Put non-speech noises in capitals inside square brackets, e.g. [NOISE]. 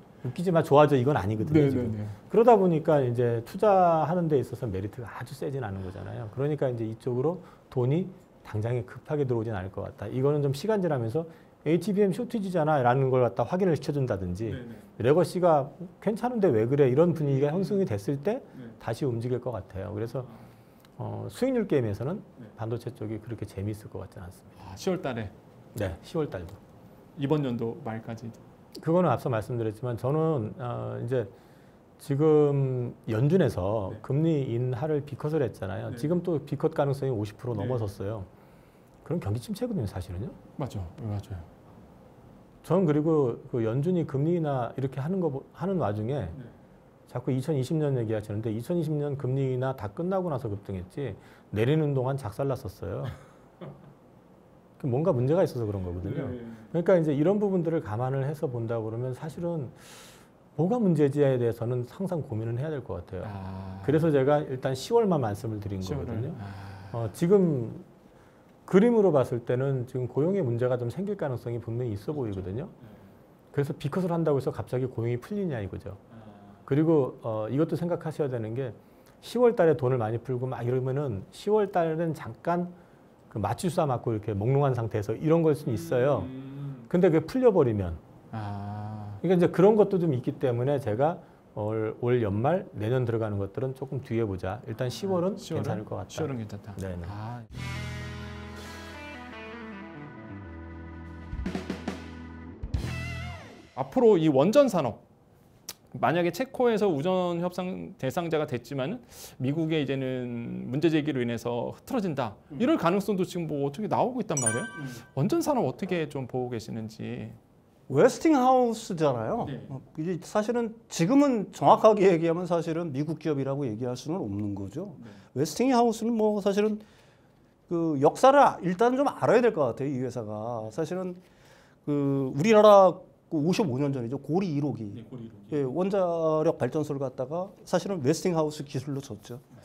웃기지만 좋아져 이건 아니거든요. 지금. 네네네. 그러다 보니까 이제 투자하는 데 있어서 메리트가 아주 세진 않은 거잖아요. 그러니까 이제 이쪽으로 돈이 당장에 급하게 들어오진 않을 것 같다. 이거는 좀 시간 지나면서 HBM 쇼티지잖아 라는 걸 갖다 확인을 시켜준다든지 레거시가 괜찮은데 왜 그래 이런 분위기가 형성이 됐을 때 다시 움직일 것 같아요. 그래서 어, 수익률 게임에서는 반도체 쪽이 그렇게 재미있을 것 같지는 않습니다. 아, 10월 달에 네, 10월 달도. 이번 연도 말까지 그거는 앞서 말씀드렸지만 저는 어, 이제 지금 연준에서 네. 금리 인하를 비컷을 했잖아요. 네. 지금 또 비컷 가능성이 50% 네. 넘어섰어요. 그럼 경기 침체거든요, 사실은요. 맞죠, 네, 맞아요. 저는 그리고 그 연준이 금리 인하 이렇게 하는 거 보- 하는 와중에 네. 자꾸 2020년 얘기하시는데 2020년 금리 인하 다 끝나고 나서 급등했지 내리는 동안 작살났었어요. [LAUGHS] 그 뭔가 문제가 있어서 그런 거거든요. 네. 그러니까 이제 이런 부분들을 감안을 해서 본다 그러면 사실은 뭐가 문제지에 대해서는 항상 고민을 해야 될 것 같아요. 아, 그래서 제가 일단 10월만 말씀을 드린 10월을 거거든요. 아, 어, 지금 그림으로 봤을 때는 지금 고용에 문제가 좀 생길 가능성이 분명히 있어 보이거든요. 그래서 비컷을 한다고 해서 갑자기 고용이 풀리냐 이거죠. 그리고 어, 이것도 생각하셔야 되는 게 10월 달에 돈을 많이 풀고 막 이러면은 10월 달은 잠깐 그 마취수사 맞고 이렇게 몽롱한 상태에서 이런 걸 수는 있어요. 음. 근데 그게 풀려버리면 아, 그러니까 이제 그런 것도 좀 있기 때문에 제가 올, 올 연말 내년 들어가는 것들은 조금 뒤에 보자. 일단 10월은 10월은? 괜찮을 것 같다. 10월은 괜찮다. 네네. 아. 앞으로 이 원전 산업 만약에 체코에서 우전 협상 대상자가 됐지만 미국의 이제는 문제 제기로 인해서 흐트러진다 이럴 가능성도 지금 뭐 어떻게 나오고 있단 말이에요. 원전 산업 어떻게 좀 보고 계시는지. 웨스팅하우스잖아요. 네. 어, 이제 사실은 지금은 정확하게 얘기하면 사실은 미국 기업이라고 얘기할 수는 없는 거죠. 웨스팅하우스는 뭐 사실은 그 역사를 일단 좀 알아야 될 것 같아요. 이 회사가 사실은 그 우리나라 그 55년 전이죠. 고리 1호기 예, 원자력 발전소를 갖다가 사실은 웨스팅하우스 기술로 줬죠.